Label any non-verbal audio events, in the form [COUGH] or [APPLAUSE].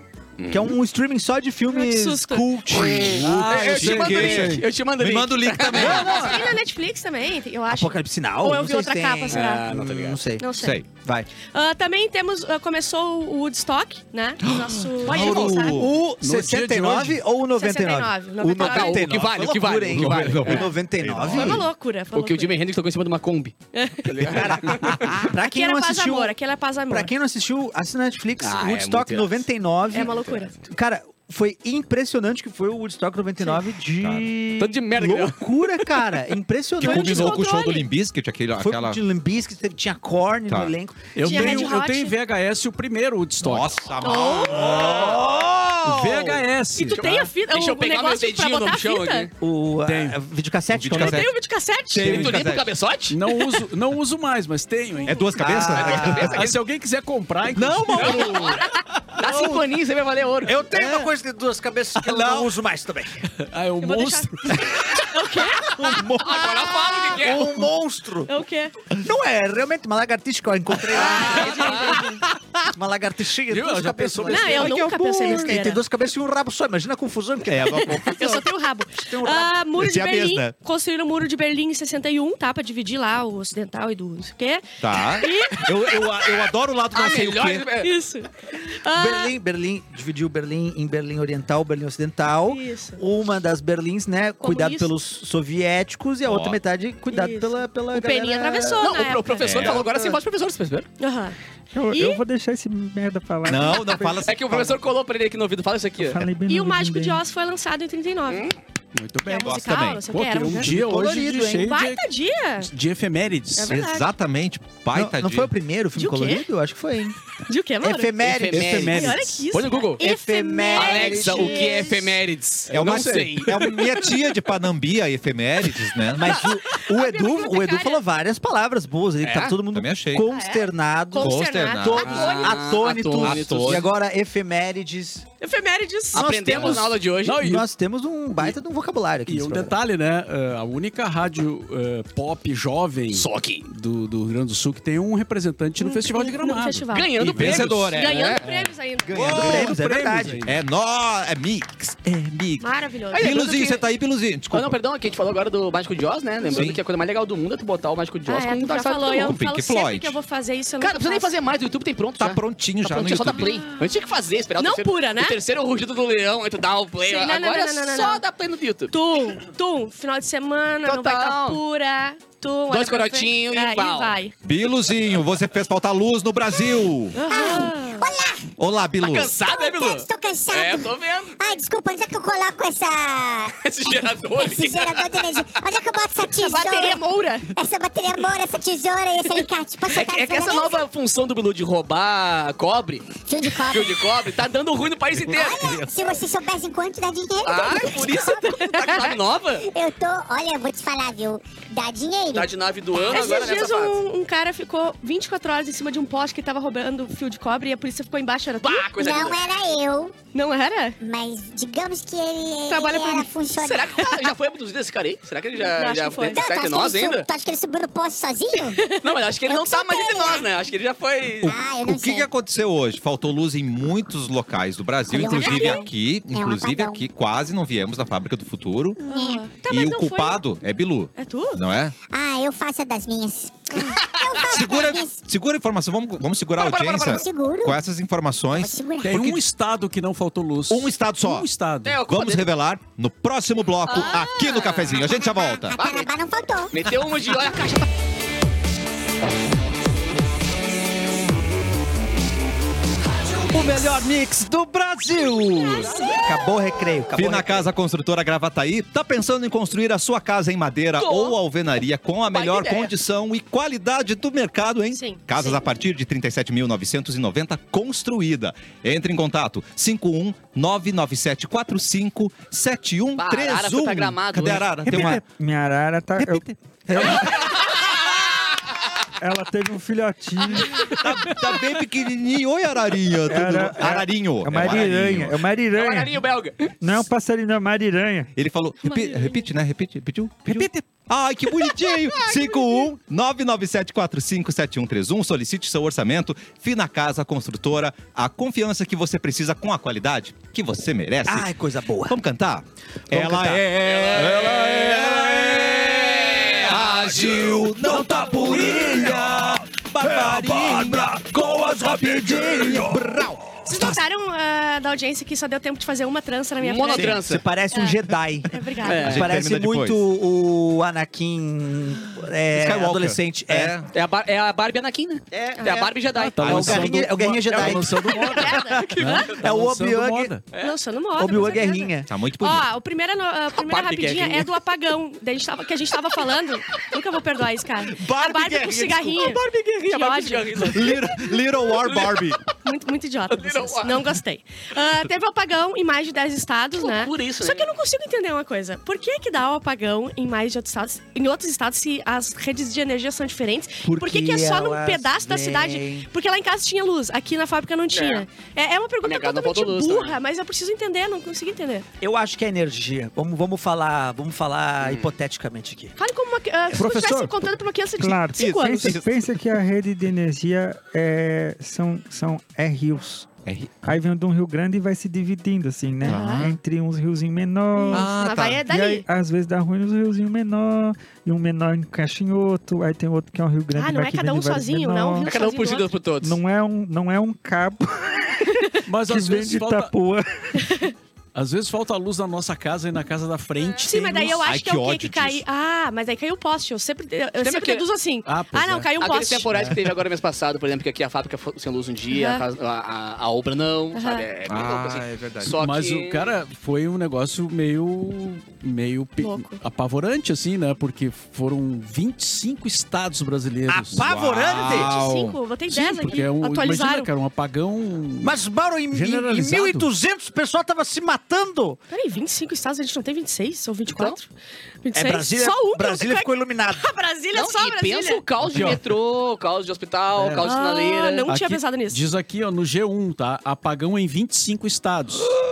Que é Uhum. um streaming só de Ai, que filmes susto. cult. Ah, eu, eu te sei mando o que- link. Eu te mando o Me link. manda o link também. E na Netflix também, eu acho. Apocalipse Now? Ou eu Não vi sei outra se tem. capa, será? Ah, não tô ligado. Não sei. Não sei. Sei. Vai. Ah, também temos. ah, começou o Woodstock, né? O Nosso Mauro. aniversário. O dia de 69 ou o 99? 69. O 99. 99. Ah, O que vale, o que Loucura, vale, hein? o que vale. O 99? Foi um uma loucura. Foi uma Porque o loucura. Jimmy Hendrix tocou em cima de uma Kombi. Pra Aqui quem era é não Paz assistiu... Amor, aqui era Paz Amor. Pra quem não assistiu, assina Netflix, Ah, é muito Woodstock irado. 99. É uma loucura. Cara, foi impressionante que foi o Woodstock 99 de... Tanto de merda que deu. Loucura, cara. Que Impressionante. Foi um combinou com o show do descontrole. Limbiskit, aquele, Foi um aquela... de Limbisk, teve- tinha Korn Tá. no elenco. Eu Tinha tenho, Red eu Hot. tenho em VHS o primeiro Woodstock. Nossa, Oh. VHS. E tu tem a fita, Deixa o eu pegar meu negócio pra dedinho botar no a chão fita? aqui. O, a- Tem. a videocassete, O que eu não videocassete. Tem o videocassete? Tem. um Tu limpa o cabeçote? Não uso, não uso mais, mas tenho, hein? É duas cabeças? Ah, se alguém quiser comprar, Não, inclusive- Mauro! Dá cinco aninhos, você vai valer ouro. Eu tenho uma coisa de duas cabeças que eu né? É. [LAUGHS] não uso mais também. Ah, é o vou deixar- monstro. Agora fala o que que é. Um monstro. É o quê? Não é, realmente uma lagartixa que eu encontrei lá. uma lagartixinha, Viu? duas Já pensou cabeças. besteira? Não, eu nunca pensei besteira. Tem duas cabeças e um rabo só, imagina a confusão que é. Eu só tenho o rabo. tem um rabo. Ah, muro Esse de é a Berlim. mesma. Construíram o muro de Berlim em 61, tá? Pra dividir lá o ocidental e do não sei o quê. Tá. Eu, eu, eu adoro o lado do A não sei o Ah, melhor... é quê. Isso. Ah, Berlim, Berlim, dividiu Berlim em Berlim Oriental, Berlim Ocidental. Isso. Uma das Berlins, né, cuidado Comunista. pelos soviéticos e a Ó. outra metade cuidado Isso. pela pela O Peninha atravessou, Não, na o pro- época. o professor É. falou agora sem voz de professor, vocês perceberam? Aham. Eu, E- eu vou deixar esse merda falar. Não, não fala assim. É que o professor colou pra ele aqui no ouvido. Fala isso aqui. ó. Falei bem E no o Mágico de ninguém. Oz foi lançado em 39. Muito que é bem. um gosto musical, também. não sei o Pô, que era. tem um né? dia hoje Colorido, de hein? cheio Baita dia! de, de efemérides. É verdade. Exatamente. Não, Baita não de- foi o primeiro filme De o quê? É colorido? Eu acho que foi, hein? De o quê, mano? Efemérides. Olha Efemérides. que isso. Põe no Google. Efemérides. Alexa, o que é efemérides? É Eu uma, não sei. É uma minha tia de Panambi, a efemérides, né? Mas o, [LAUGHS] o Edu, o Edu bibliotecária. falou várias palavras boas ali, que É? tá todo mundo Também achei. consternado. Con- Consternado. Todos Ah, atônitos. atônitos. E agora, efemérides. Efemérides. Ah, Aprendemos temos- na aula de hoje. Não, e- Nós temos um baita de um vocabulário aqui. E é nesse um programa. detalhe, né? eh, A única rádio eh, pop jovem Só que do, do Rio Grande do Sul que tem um representante no Festival de Gramado. No Hum, um festival. ganhando Tá. E vencedor, é. Ganhando prêmios ainda. Ganhando prêmios, é prêmios verdade. ainda. É nó, é mix, é mix. Maravilhoso. Aí, lembrando Piluzinho, que- você tá aí, Piluzinho? Ah, Desculpa. não, perdão, aqui a gente falou agora do Mágico de Oz, né? Lembrando Sim. que a coisa mais legal do mundo é tu botar o Mágico de Oz Ah, é, tu com um já Dark Side falou, eu Pink falo Floyd. sempre que eu vou fazer isso. eu Cara, não nunca precisa nem faço. fazer mais, o YouTube tem pronto Tá já. prontinho já Tá no prontinho, só dá YouTube. play. Antes tinha que fazer, esperar o Não terceiro... pura, né? O terceiro rugido do leão, aí tu dá o play. Sim, não, não, agora não, não, é não, só não. dá play no YouTube. Tum, tum, final de semana, não vai Total. tá pura. Tum, Dois olha pra corotinhos frente. e Aí pau. vai. Biluzinho, você fez faltar luz no Brasil. Olá, Bilu. Ah. Cansado, né, Bilu? Estou cansado. É, eu tô vendo. Ai, desculpa, onde é que eu coloco essa... Esse gerador esse aqui. gerador de energia? Onde é que eu boto essa A tesoura? bateria moura. Essa bateria mora, essa tesoura e esse alicate. Posso É botar que, é que esse essa negócio? nova função do Bilu de roubar cobre, Fio de fio cobre. de cobre, tá dando ruim no país inteiro. Olha, se vocês soubessem quanto dá dinheiro... Ah, [LAUGHS] por isso tá- tá com nave nova? Eu tô... Olha, eu vou te falar, viu? Dá dinheiro. Tá de nave do ano agora Esses dias nessa fase. um, um cara ficou 24 horas em cima de um poste que tava roubando fio de cobre e a polícia ficou embaixo. Era tu? Pá, coisa é Não linda. era eu, Não era? mas digamos que ele, Trabalha ele pra era mim. funcionário. Será que tá- já foi abduzido esse cara aí? Será que ele já, Acho já que foi. Tá, tu, tá acha entre que nós ele sub- ainda? tu acha que ele subiu no poste sozinho? [LAUGHS] Não, mas acho que ele Eu não tá sei mais que entre ele é. nós, né? Acho que ele já foi. ah, eu não O que, sei. que aconteceu hoje? Faltou luz em muitos locais do Brasil, Olha, um inclusive apagão. aqui. um Inclusive apagão. aqui, quase não viemos da Fábrica do Futuro. Tá, e mas o não culpado é Bilu, foi. É tu? não é? Ah, eu faço a das [LAUGHS] minhas. eu faço Segura, das minhas. segura a informação, vamos, vamos segurar a Para, para, para, audiência para, seguro. com essas Vou informações. segurar. Tem um estado que não faltou luz. Um estado só. Um estado. É, o Vamos Codê. revelar no próximo bloco, Ah. aqui no cafezinho. A gente já volta. Ratanabá não faltou. Meteu uma de. Olha a caixa tá. O melhor mix do Brasil. Acabou o recreio. Acabou Vi o na recreio. Casa Construtora Gravataí, tá pensando em construir a sua casa em madeira Tô. ou alvenaria com a Baita melhor ideia. condição e qualidade do mercado, hein? Sim, Casas sim. a partir de 37.990 construída. Entre em contato 51 99745 Bah, a Arara foi pra Gramado um Cadê a hoje. Arara? Tem [LAUGHS] uma... Minha arara tá. eu- Ela teve um filhotinho. tá, tá bem pequenininho. Oi, Ararinha. Tudo Ara- bom? Ararinho. É uma ariranha. É É uma o ariranha. galinho belga. Não é um passarinho, é uma ariranha. Ele falou, repi- Maravilha. repite, né? Repite, pediu? Repite. [LAUGHS] Ai, que bonitinho! 51 997457131. Solicite seu orçamento. Fina Casa Construtora. A confiança que você precisa com a qualidade que você merece. Ai, coisa boa. Vamos cantar? ela, cantar. É, ela é. Ela é. Ágil, não tá purinha. Barbarinha, com as rapidinho. Brau. Vocês notaram ah, da audiência que só deu tempo de fazer uma trança na minha frente? Você Monotrança. parece um Jedi. É, Obrigada. É. A gente Parece termina depois. muito o Anakin é, Skywalker. adolescente. É. É a, Bar é a Barbie Anakin, né? É, É a Barbie É Jedi. o lançando Garrinha- é o Garrinha uma- Jedi. Tá lançando moda. [LAUGHS] né? Tá É o lançando Obi-Wan- moda. Lançando moda. Obi-Wan com certeza. Guerrinha. Tá muito bonito. Ó, a primeira, no- a primeira Barbie rapidinha Guerrinha. é do apagão da gente tava, que a gente tava falando. Nunca vou perdoar isso, cara. a Barbie Guerrinha, com cigarrinho. desculpa, a Barbie [LAUGHS] Guerrinha, Que a Barbie ódio. Guerrinha. Little, Little War Barbie. Muito, muito idiota Little vocês. War. Não gostei. Ah, teve o apagão em mais de 10 estados, Que né? loucura isso, Só né? que eu não consigo entender uma coisa. Por que que dá o apagão em mais de outros estados, em outros estados se as redes de energia são diferentes? E Por que, que é só num elas pedaço da cidade? vêm- Porque lá em casa tinha luz, aqui na fábrica não tinha. É, é uma pergunta Minha casa totalmente faltou luz burra, também. mas eu preciso entender, não consigo entender. Eu acho que é energia. Vamos, vamos falar, vamos falar hipoteticamente aqui. Fale como uma, ah, se você Professor, estivesse contando pra uma criança de Claro. 5 anos. Pensa, pensa que a rede de energia é, são, são é rios. É ri- Aí vem o de um rio grande e vai se dividindo, assim, né? Ah. Entre uns riozinhos menores. Ah, tá. mas vai é E dali. aí, às vezes dá ruim nos riozinhos menor, e um menor encaixa em outro, aí tem outro que é um rio grande. Ah, não vai é que cada vem um de vários sozinho, não é um menor. rio É cada um sozinho por do si, outro. Deus por todos. Não é um, não é um cabo Mas que às vem vezes de falta... Itapuã. Às vezes falta a luz na nossa casa e na casa da frente. Sim, tem mas daí eu luz. acho Ai, que é que o quê ódio que caiu. disso. Ah, mas aí caiu o poste. Eu sempre, eu sempre aquele- deduzo assim. Ah, Ah, pois não, é. caiu um Aqueles poste. temporais que teve agora mês passado, por exemplo, que aqui a fábrica ficou sem luz um dia, a, Aham. casa- a, a- a obra não, sabe? É, bem louco, assim. é verdade. Só Mas que... o cara foi um negócio meio meio pe- Louco. apavorante assim, né? Porque foram 25 estados brasileiros. Apavorante! Uau. 25, botei Sim, 10 porque aqui. é um, atualizaram. imagina, cara, um apagão. Mas, Mauro, em, em- em Generalizado. 1200 o pessoal tava se matando. Peraí, 25 estados, a gente não tem 26 ou 24? 26? É Brasília, só um. que- Brasília ficou iluminado. Ah, Brasília, Não, só e Brasília. pensa o caos de Aqui, ó. é metrô, caos de hospital, É. caos de Ah, sinaleira. não. tinha pensado nisso. Diz aqui, ó, no G1, tá? Apagão em 25 estados.